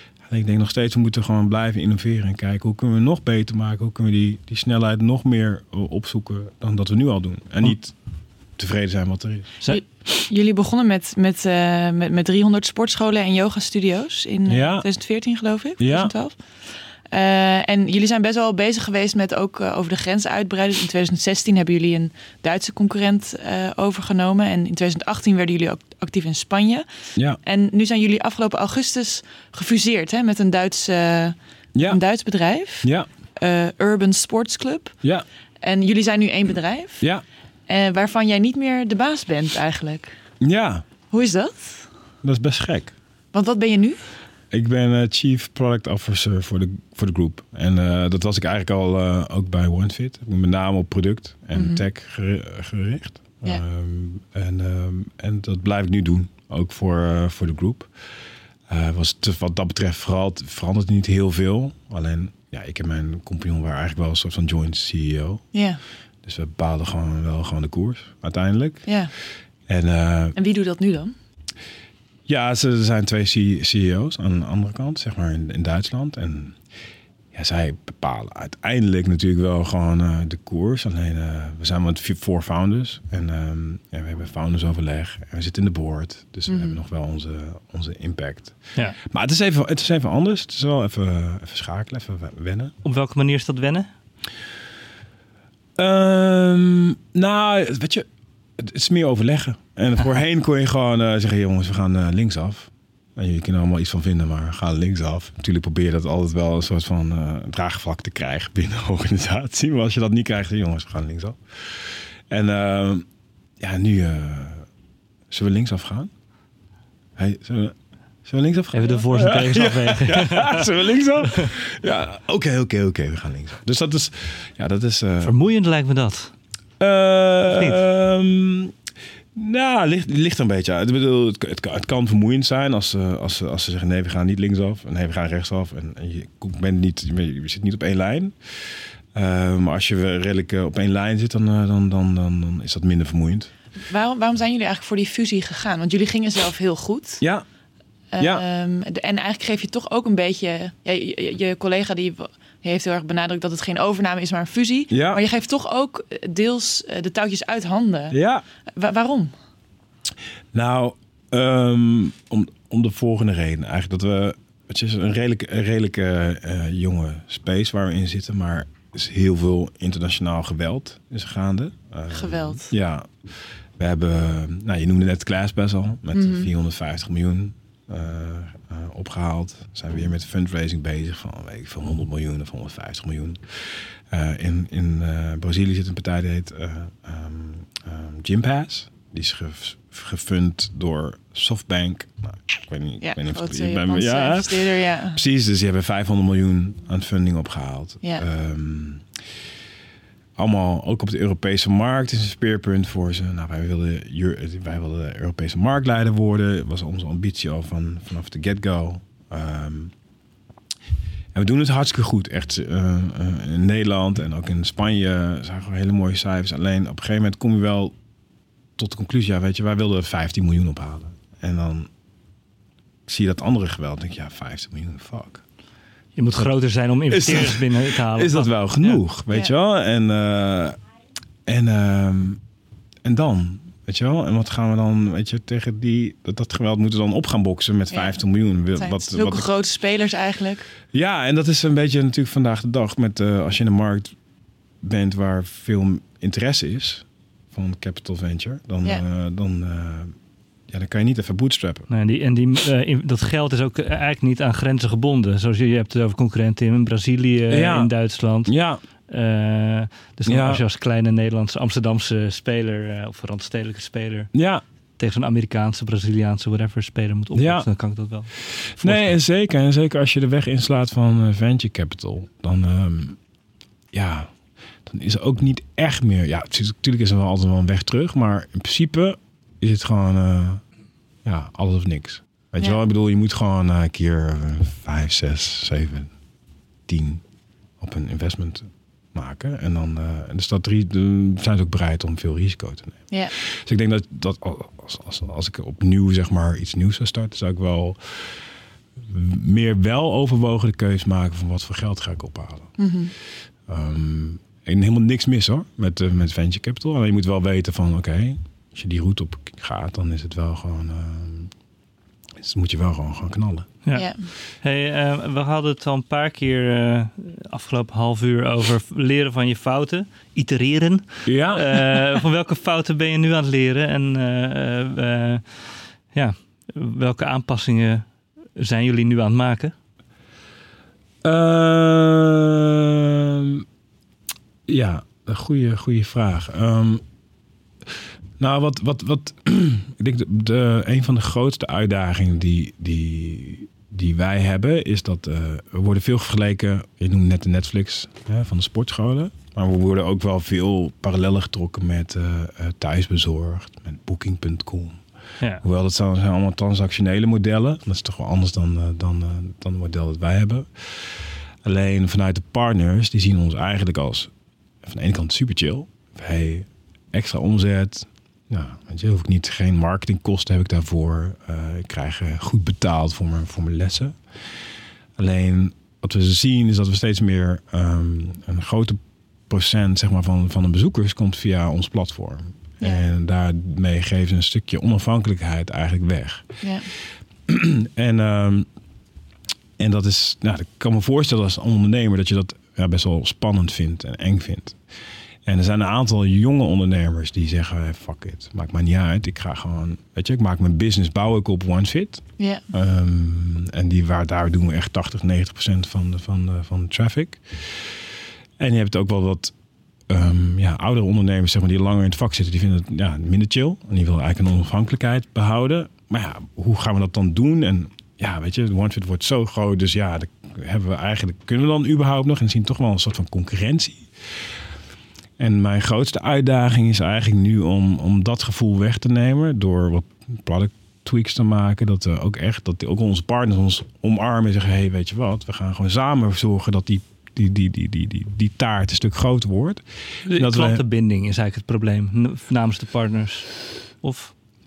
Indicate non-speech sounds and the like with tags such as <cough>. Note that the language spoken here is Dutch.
En ik denk nog steeds, we moeten gewoon blijven innoveren en kijken hoe kunnen we nog beter maken. Hoe kunnen we die, die snelheid nog meer opzoeken dan dat we nu al doen. En niet tevreden zijn wat er is. Jullie begonnen met, met, uh, met, met 300 sportscholen en yoga studio's in uh, ja. 2014 geloof ik, Ja. 2012. Uh, en jullie zijn best wel bezig geweest met ook uh, over de grens uitbreiden. Dus in 2016 hebben jullie een Duitse concurrent uh, overgenomen. En in 2018 werden jullie ook actief in Spanje. Ja. En nu zijn jullie afgelopen augustus gefuseerd hè, met een Duits, ja. een Duits bedrijf. Ja. Urban Sports Club. Ja. En jullie zijn nu één bedrijf. Ja. Waarvan jij niet meer de baas bent eigenlijk. Ja. Hoe is dat? Dat is best gek. Want wat ben je nu? Ik ben uh, Chief Product Officer voor de, voor de groep. En uh, dat was ik eigenlijk al uh, ook bij OneFit. Ik ben met name op product en mm -hmm. tech gericht. Ja. Um, en, um, en dat blijf ik nu doen, ook voor, voor de groep. was te, wat dat betreft vooral, verandert niet heel veel. Alleen, ja, ik en mijn compagnon waren eigenlijk wel een soort van joint CEO. Ja. Dus we bepaalden gewoon wel gewoon de koers uiteindelijk. Ja. En, en wie doet dat nu dan? Ja, er zijn twee CEO's aan de andere kant, zeg maar in, in Duitsland. En ja, zij bepalen uiteindelijk natuurlijk wel gewoon uh, de koers. Alleen uh, we zijn met vier founders en um, ja, we hebben foundersoverleg en we zitten in de board. Dus we mm -hmm. hebben nog wel onze, onze impact. Ja. Maar het is, even, het is even anders. Het is wel even, even schakelen, even wennen. Op welke manier is dat wennen? Um, nou, weet je, het is meer overleggen. En voorheen kon je gewoon uh, zeggen, jongens, we gaan uh, linksaf. En je kan er allemaal iets van vinden, maar ga linksaf. Natuurlijk probeer je dat altijd wel een soort van uh, draagvlak te krijgen binnen de organisatie. Maar als je dat niet krijgt, jongens, we gaan linksaf. En ja, nu zullen we linksaf gaan? Hey, zullen we, zullen we linksaf gaan? Even de voor- en tegens afwegen. Ja, <laughs> ja, zullen we linksaf? Ja, oké, oké, oké, we gaan linksaf. Dus dat is, ja, dat is... Vermoeiend lijkt me dat. Uh, nou, ligt, ligt er een beetje uit. Ik bedoel, het, het, kan, het kan vermoeiend zijn als, uh, als, als ze zeggen nee, we gaan niet linksaf. En nee, we gaan rechtsaf. En, en je, bent niet, je zit niet op één lijn. Uh, maar als je redelijk uh, op één lijn zit, dan, dan, dan, dan, dan is dat minder vermoeiend. Waarom, waarom zijn jullie eigenlijk voor die fusie gegaan? Want jullie gingen zelf heel goed. Ja. Ja. Um, en eigenlijk geef je toch ook een beetje... Ja, je, je collega die heeft heel erg benadrukt dat het geen overname is, maar een fusie. Ja. Maar je geeft toch ook deels de touwtjes uit handen. Ja. Wa waarom? Nou, um, om, om de volgende reden. Eigenlijk dat we... Het is een redelijk, een redelijke uh, jonge space waar we in zitten, maar er is heel veel internationaal geweld is gaande. Uh, geweld? Ja. We hebben, nou je noemde net Classpass al, met mm -hmm. 450 miljoen uh, uh, opgehaald. Zijn we weer met fundraising bezig van weet ik, van 100 miljoen of 150 miljoen. Uh, in in Brazilië zit een partij die heet um, um. Die is ge gefund door Softbank. Nou, ik weet niet. Ja, ik weet niet of ja, ja, precies. Dus die hebben 500 miljoen aan funding opgehaald. Ja. Um, allemaal ook op de Europese markt is een speerpunt voor ze. Nou, wij wilden, wij wilden de Europese marktleider worden. Dat was onze ambitie al van, vanaf de get-go. Um, en we doen het hartstikke goed. Echt uh, uh, in Nederland en ook in Spanje zagen we hele mooie cijfers. Alleen op een gegeven moment kom je wel tot de conclusie, ja, weet je, wij wilden 15 miljoen ophalen. En dan zie je dat andere geweld. denk ik, ja, 50 miljoen, fuck. Je moet groter zijn om investeerders dat- binnen te halen. Is dat wel genoeg, weet je wel? En, eh, en, ehm, en dan, weet je wel? En wat gaan we dan, weet je, tegen die, dat, dat geweld moeten we dan op gaan boksen met Ja. 50 miljoen. Zijn Wat, zulke wat, grote spelers eigenlijk. ja, en dat is een beetje natuurlijk vandaag de dag met eh, als je in een markt bent waar veel interesse is van capital venture, dan, Ja. eh, dan, eh, ja, dan kan je niet even bootstrappen. Nee, die, en die, eh, in- dat geld is ook eh, eigenlijk niet aan grenzen gebonden. Zoals je, je hebt het over concurrenten in Brazilië, Ja. in Duitsland. Ja, Eh, dus Ja. als je als kleine Nederlandse, Amsterdamse speler eh, of randstedelijke speler ja, tegen zo'n Amerikaanse, Braziliaanse, whatever speler moet oplossen, Ja. dan kan ik dat wel. Nee, en zeker. En zeker als je de weg inslaat van eh, venture capital, dan, ehm, ja, dan is er ook niet echt meer. Ja, het is- natuurlijk is er wel altijd wel een weg terug, maar in principe is het gewoon, eh, ja, alles of niks. Weet je wel, ik bedoel, je moet gewoon eh, een keer eh, vijf, zes, zeven, tien op een investment maken. En dan, en dus dat drie, dan zijn ze ook bereid om veel risico te nemen. Ja, Dus ik denk dat, dat als, als, als ik opnieuw zeg maar iets nieuws zou starten, zou ik wel meer wel overwogen de keus maken van wat voor geld ga ik ophalen. Mhm. Ehm, en helemaal niks mis hoor met, met venture capital. Alleen je moet wel weten van oké, als je die route op gaat, dan is het wel gewoon. ehm, dus moet je wel gewoon gaan knallen. Ja. ja. Hey, eh, we hadden het al een paar keer eh, afgelopen half uur over leren van je fouten, itereren. Ja. Eh, van welke fouten ben je nu aan het leren en eh, eh, eh, ja, welke aanpassingen zijn jullie nu aan het maken? Ehm, ja, een goede, goede vraag. Ehm, nou, wat, wat, wat <clears throat> ik denk de, de, een van de grootste uitdagingen die, die, die wij hebben, is dat eh, we worden veel vergeleken. Je noemde net de Netflix hè, van de sportscholen. Maar we worden ook wel veel parallellen getrokken met eh, eh, thuisbezorgd, met booking.com. Ja. Hoewel dat zijn, zijn allemaal transactionele modellen. Dat is toch wel anders dan, dan, dan het model dat wij hebben. Alleen vanuit de partners, die zien ons eigenlijk als van de ene kant super chill. Hey, extra omzet. Nou, weet je, hoef ik niet, geen marketingkosten heb ik daarvoor. Eh, ik krijg eh, goed betaald voor mijn, voor mijn lessen. Alleen wat we zien is dat we steeds meer ehm, een grote procent zeg maar, van, van de bezoekers komt via ons platform. Ja. En daarmee geven ze een stukje onafhankelijkheid eigenlijk weg. ja. <clears throat> En, ehm, en dat is, nou, ik kan me voorstellen als ondernemer dat je dat ja, best wel spannend vindt en eng vindt. En er zijn een aantal jonge ondernemers die zeggen: fuck it, maakt mij niet uit. Ik ga gewoon, weet je, ik maak mijn business, bouw ik op OneFit. ja. Ehm, en die, waar, daar doen we echt 80, 90 procent van de, van, de, van de traffic. En je hebt ook wel wat ehm, ja, oudere ondernemers zeg maar, die langer in het vak zitten. Die vinden het ja, minder chill. En die willen eigenlijk een onafhankelijkheid behouden. Maar ja, hoe gaan we dat dan doen? En ja, weet je, OneFit wordt zo groot. Dus ja, hebben we eigenlijk, kunnen we dan überhaupt nog? En zien toch wel een soort van concurrentie. En mijn grootste uitdaging is eigenlijk nu om, om dat gevoel weg te nemen. Door wat product tweaks te maken. Dat we ook echt, dat ook onze partners ons omarmen en zeggen: hey, weet je wat, we gaan gewoon samen zorgen dat die, die, die, die, die, die, die taart een stuk groter wordt. De Dat wij- klantenbinding is eigenlijk het probleem namens de partners. Of